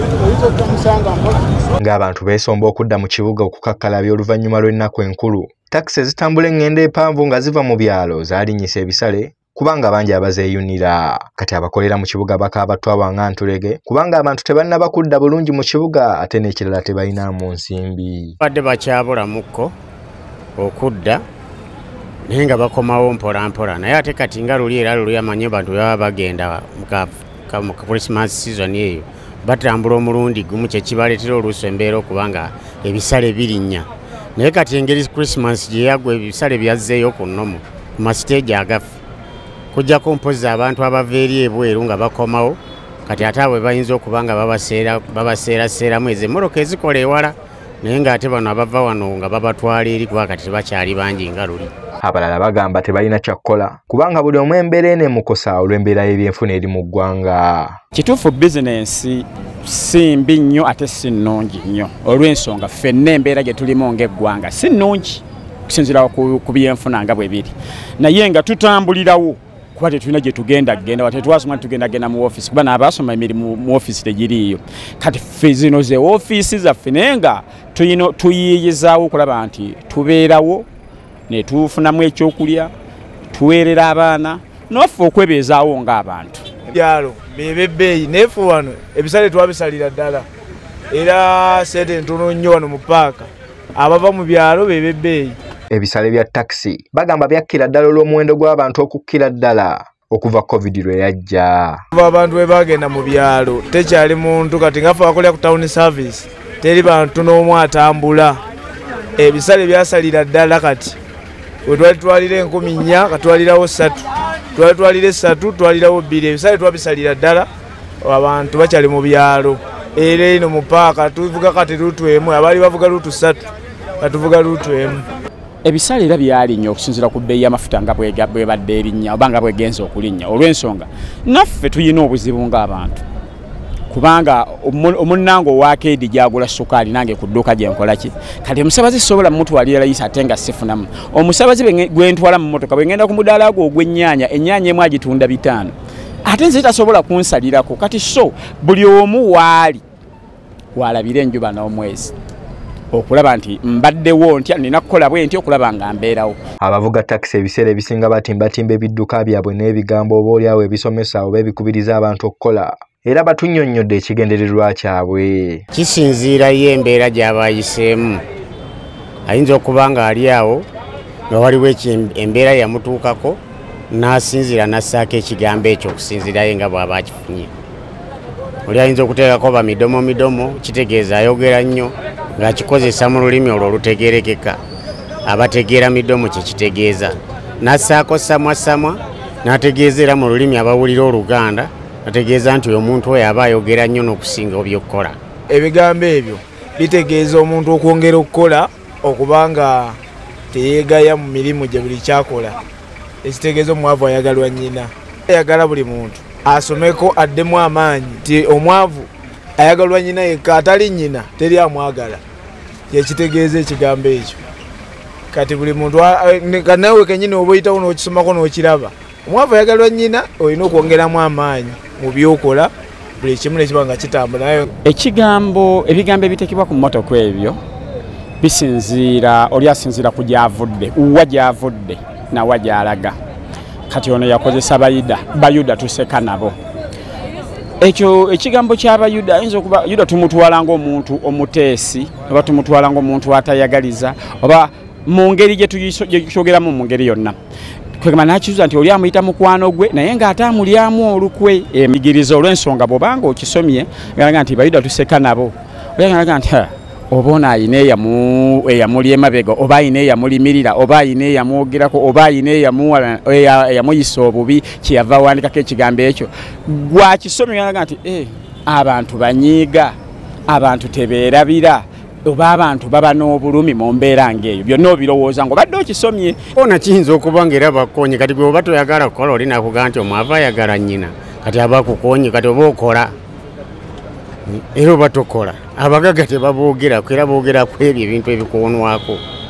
Ng'abantu beesomba okudda mu kibuga okukakkalabya oluvannyuma lw'ennaku enkulu. Takisi ezitambula eŋŋendo epanvu nga ziva mu byalo zaalinnyisa ebisale kubanga bangi abazeeyunira. Kati abakolera mu kibuga bakaaba twabwa nga ntulege kubanga abantu tebannaba kudda bulungi mu kibuga ate n'ekirala tebalinamu nsimbi. Badde bakyabulamuko okudda naye nga bakomawo mpolampola. Naye ate kati nga luli era luli amanyi bantu baba bagenda mu christmas season eyo batambula omulundi gumu kyekibaleetera oluusi embeera okuba nga ebisale birinnya. Naye kati engeri christmas gyeyagwa ebisale byazzeeyo ku nnomu ku masiteegi agaffe kujjako mpozi abantu abava eri ebweru nga bakomawo kati ate abo bayinza okuba nga babaseeraseeramu ezo emmoroka ezikola ewala naye ng'ate bano abava wano nga babatwala eri kuba kati tebakyali bangi nga luli abalala bagamba tebalina kyakkola kubanga buli omu embeera ene emukosa olw'embeera y'ebyenfuna eri mu ggwanga. Kituufu bizinensi si mbi nnyo ate si nnungi nnyo. Olw'ensonga ffenna embeera gye tulimu ng'eggwanga si nnungi okusinziira ku byenfuna nga bwe biri. Naye nga tutambulirawo kuba tetulina gye tugenda genda tetwasoma tugenda genda mu ofiisi kuba naabasoma emirimu mu ofiisi tegiriiyo. Kati ffe zino ze ofiisi zaffe naye nga tuyiiyizaawo okulaba nti tubeerawo netufunamu ekyokulya tuweerera abaana naffe okwebeezaawo ng'abantu. Byalo bebebbeeyi naye ffe wano ebisale twabisalira ddala. Era sente ntono nnyo wano mu paaka abava mu byalo bebebbeeyi ebisale bya takisi bagamba byakkira ddala olw'omuwendo gw'abantu okukkira ddala okuva covid lwe yajja. Abantu bwe bagenda mu byalo tekyali muntu kati ngaffe bakolera ku town service teri bantu n'omu atambula. Ebisale byasalira ddala kati we twali twalira enkumi nnya katwalirawo ssatu. Twali twalira essatu twalirawo bbiri. Ebisale twabisalira ddala abantu bakyali mu byalo. Era eno mu paaka tuvuga kati luutu emu abaali bavuga luutu ssatu katuvuga luutu emu. Ebisale era byalinnyo okusinziira ku bbeeyi y'amafuta nga bwebadde erinnya oba nga bwegenza okulinnya olw'ensonga. Naffe tuyina obuzibu ng'abantu kubanga omunnange owakeedi gyagula sukaali nange ku dduuka gyenkolaki kati omusabazi sobola mumutwalira layisi ate nga sifunamu. Omusabazi gwentwala mu motoka bwengenda ku mudaala gwo ogw'ennyaanya ennyaanya emu agitunda bitaano. Ate nze tasobola kunsalirako. Kati so buli omu waali walabire enjuba n'omwezi okulaba nti mbaddewo ntya nina kukola bwe nti okulaba nga mbeerawo. Abavuga takisi ebiseera ebisinga batimbatimba ebidduka byabwe n'ebigambo oba oliawo ebisomesa oba ebikubiriza abantu okukola era batunnyonnyodde ekigendererwa kyabwe. Kisinziira ye embeera gy'abayiseemu ayinza okuba nga ali awo nga waliwo embeera yamutuukako n'asinziira n'assaako ekigambo ekyo okusinziira ye nga bw'aba akifunye. Oli ayinza okuteekako ba midomo midomo kitegeeza ayogera nnyo ng'akikozesa mu lulimi olwo olutegerekeka abategeera midomo kyekitegeeza n'assaako samwasamwa n'ategeeza era mu lulimi abawulira oluganda ategeeza nti omuntu oyo aba ayogera nnyo n'okusinga byokkola. Ebigambo ebyo bitegeeza omuntu okwongera okukola okuba nga teyeegaya mu mirimu gye buli kyakola. Ekitegeeza omwavu ayagalwa nnyina. Ayagala buli muntu. Asomeko addemu amaanyi nti omwavu ayagalwa nnyina yekka atali nnyina teri amwagala. Kyekitegeeza ekigambo ekyo. Kati buli muntu kanawe kenyini oba oyitawo n'okisomako n'okiraba omwavu ayagalwa nnyina olina okwongeramu amaanyi mu byokola buli kimu nekiba nga kitambula naye ekigambo ebigambo ebitekebwa ku mmotoka ebyo bisinziira oli asinziira ku gyavudde wa gyavudde nawa gyalaga kati ono yakozesa bayuda bayuda tuseka nabo ekyo ekigambo ky'abayuda ayinza okuba yuda tumutwala ngaomuntu omuteesi oba tumutwala ngaomuntu atayagaliza oba mu ngeri gyetukyogeramu mu ngeri yonna kwegamba nakizuza nti oli amuyita mukwano gwe naye ng'ate amulyamu olukwe emigiriza olw'ensonga bwobanga okisomye galaga nti bayuda tuseka nabo. Oyagalaga nti oba ono ayina eyamuli emabega oba ayina eyamulimirira oba ayina eyamwogerako oba ayina eyamuyisa obubi kyeyava awandikako ekigambo ekyo. Gwakisomye galaga nti abantu banyiiga abantu tebeerabira oba abantu baba n'obulumi mu mbeera ng'eyo byonna obirowooza nga obadde okisomye. Ona kiyinza okuba nga era bakonye kati gwe oba toyagala kukola oli nakugaa nti omwava ayagala nnyina kati aba akukonye kati oba okola era oba tokola abagaga tebaboogeraku era boogeraku ebyo ebintu ebikuwonwako